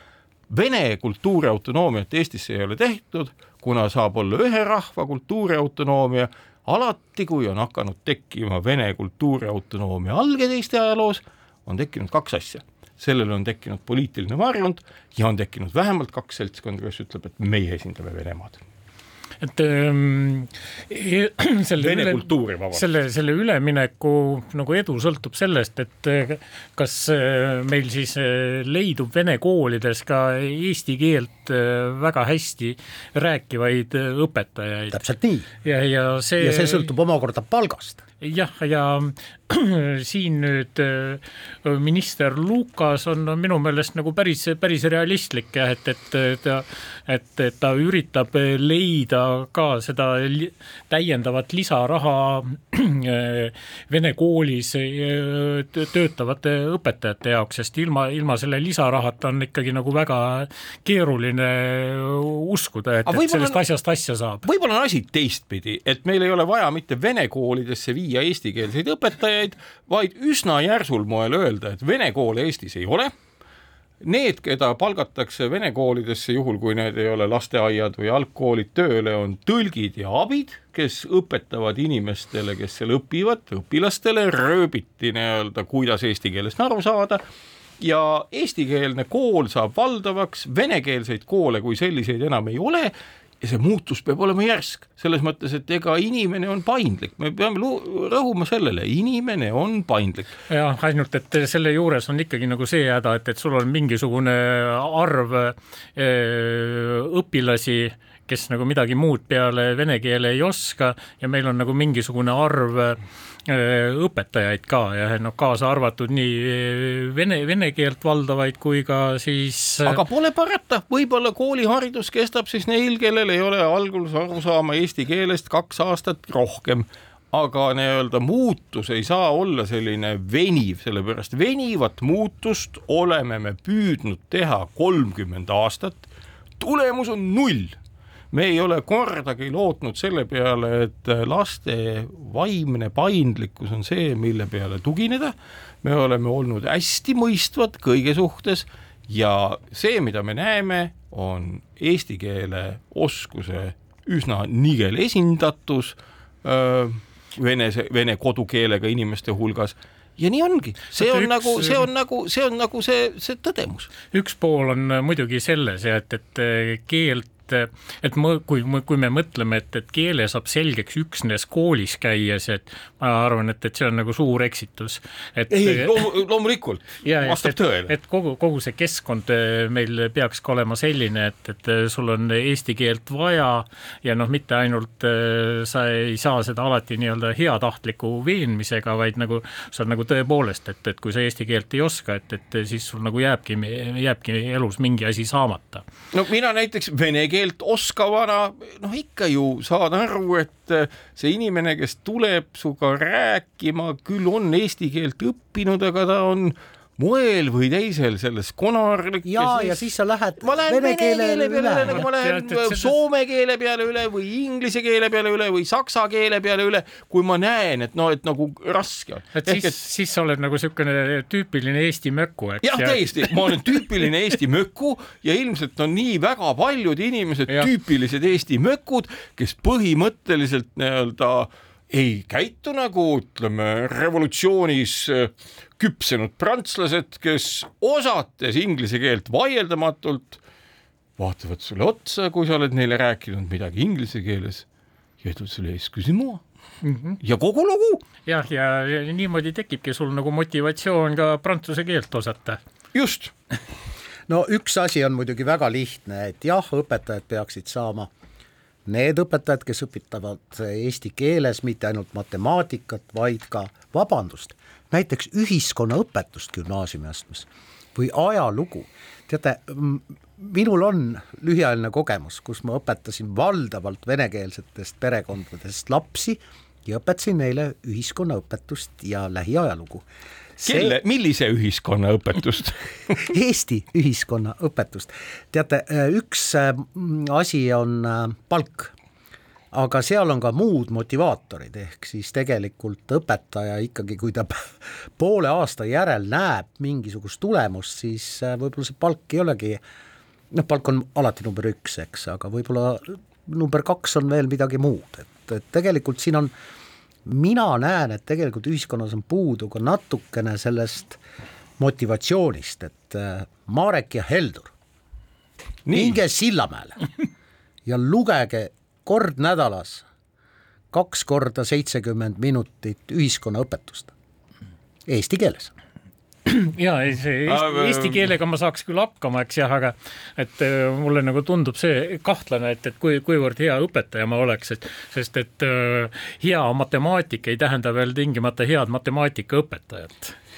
Vene kultuuriautonoomiat Eestisse ei ole tehtud, kuna saab olla ühe rahva kultuuriautonoomia, alati kui on hakanud tekkima Vene kultuuriautonoomia alged Eesti ajaloos, on tekkinud kaks asja. sellele on tekkinud poliitiline varjund ja on tekkinud vähemalt kaks seltskonda, kes ütleb, et meie esindame Venemaad et ähm, selle Vene üle, kultuuri, vabandust. selle, selle ülemineku nagu edu sõltub sellest, et äh, kas äh, meil siis äh, leidub vene koolides ka eesti keelt väga hästi rääkivaid õpetajaid. täpselt nii. ja, ja see. ja see sõltub omakorda palgast jah, ja siin nüüd äh, minister Lukas on minu meelest nagu päris, päris realistlik jah, et, et ta, et, et ta üritab leida ka seda täiendavat lisaraha äh, vene koolis äh, töötavate õpetajate jaoks, sest ilma, ilma selle lisarahata on ikkagi nagu väga keeruline uskuda, et, et sellest asjast asja saab. võib-olla on asi teistpidi, et meil ei ole vaja mitte vene koolidesse viia viia eestikeelseid õpetajaid, vaid üsna järsul moel öelda, et vene koole Eestis ei ole. Need, keda palgatakse vene koolidesse, juhul kui need ei ole lasteaiad või algkoolid tööle, on tõlgid ja abid, kes õpetavad inimestele, kes seal õpivad, õpilastele rööbiti nii-öelda, kuidas eesti keelest aru saada ja eestikeelne kool saab valdavaks, venekeelseid koole kui selliseid enam ei ole ja see muutus peab olema järsk, selles mõttes, et ega inimene on paindlik, me peame rõhuma sellele, inimene on paindlik. jah, ainult et selle juures on ikkagi nagu see häda, et, et sul on mingisugune arv öö, õpilasi, kes nagu midagi muud peale vene keele ei oska ja meil on nagu mingisugune arv Äh, õpetajaid ka ja noh, kaasa arvatud nii äh, vene, vene keelt valdavaid kui ka siis. Äh, aga pole parata, võib-olla kooliharidus kestab siis neil, kellel ei ole alguses aru saama eesti keelest kaks aastat rohkem aga nii-öelda muutus ei saa olla selline veniv, sellepärast venivat muutust oleme me püüdnud teha kolmkümmend aastat. tulemus on null me ei ole kordagi lootnud selle peale, et laste vaimne paindlikkus on see, mille peale tugineda. me oleme olnud hästi mõistvad kõige suhtes ja see, mida me näeme, on eesti keele oskuse üsna nigel esindatus öö, vene, vene kodukeelega inimeste hulgas ja nii ongi, see on üks, nagu, see on nagu, see on nagu see, see tõdemus. üks pool on muidugi selles ja et, et keelt et, et ma, kui, kui me mõtleme, et, et keele saab selgeks üksnes koolis käies, et ma arvan, et, et see on nagu suur eksitus. ei, ei loomu, loomulikult, vastab tõele. et kogu, kogu see keskkond eh, meil peaks ka olema selline, et, et eh, sul on eesti keelt vaja ja noh, mitte ainult eh, sa ei saa seda alati nii-öelda heatahtliku veenmisega, vaid nagu sa nagu tõepoolest, et, et kui sa eesti keelt ei oska, et, et siis sul nagu jääbki, jääbki elus mingi asi saamata. no mina näiteks vene keelt keelt oskavana, noh ikka ju saad aru, et eh, see inimene, kes tuleb sinuga rääkima, küll on eesti keelt õppinud, aga ta on moel või teisel selles konarlik. ja, ja siis sa lähed ma lähen vene keele peale üle, nagu ma lähen soome keele peale üle või inglise keele peale üle või saksa keele peale üle, kui ma näen, et noh, et nagu raske on. et siis, siis sa oled nagu niisugune tüüpiline Eesti möku, eks. jah ja..., täiesti, ma olen tüüpiline Eesti möku ja ilmselt on nii väga paljud inimesed tüüpilised Eesti mökud, kes põhimõtteliselt nii-öelda ei käitu nagu ütleme revolutsioonis küpsenud prantslased, kes osates inglise keelt vaieldamatult vaatavad sulle otsa, kui sa oled neile rääkinud midagi inglise keeles ja ütlevad sulle excusez-moi mm -hmm. ja kogu lugu. jah, ja, ja niimoodi tekibki sul nagu motivatsioon ka prantsuse keelt osata. just no üks asi on muidugi väga lihtne, et jah, õpetajad peaksid saama need õpetajad, kes õpetavad eesti keeles mitte ainult matemaatikat, vaid ka vabandust, näiteks ühiskonnaõpetust gümnaasiumiastmes või ajalugu. teate, minul on lühiajaline kogemus, kus ma õpetasin valdavalt venekeelsetest perekondadest lapsi ja õpetasin neile ühiskonnaõpetust ja lähiajalugu. Kelle, millise ühiskonna õpetust Eesti ühiskonna õpetust. teate, üks asi on palk aga seal on ka muud motivaatorid, ehk siis tegelikult õpetaja ikkagi, kui ta poole aasta järel näeb mingisugust tulemust, siis äh, võib-olla see palk ei olegi, noh, palk on alati number üks, eks, aga võib-olla number kaks on veel midagi muud, et, et tegelikult siin on, mina näen, et tegelikult ühiskonnas on puudu ka natukene sellest motivatsioonist, et äh, Marek ja Heldur, minge Sillamäele ja lugege kord nädalas kaks korda seitsekümmend minutit ühiskonnaõpetust. Eesti keeles ja ei, see eesti, eesti keelega ma saaks küll hakkama, eks jah, aga et äh, mulle nagu tundub see kahtlane, et, et kui, kuivõrd hea õpetaja ma oleks, et sest et äh, hea matemaatik ei tähenda veel tingimata head matemaatikaõpetajat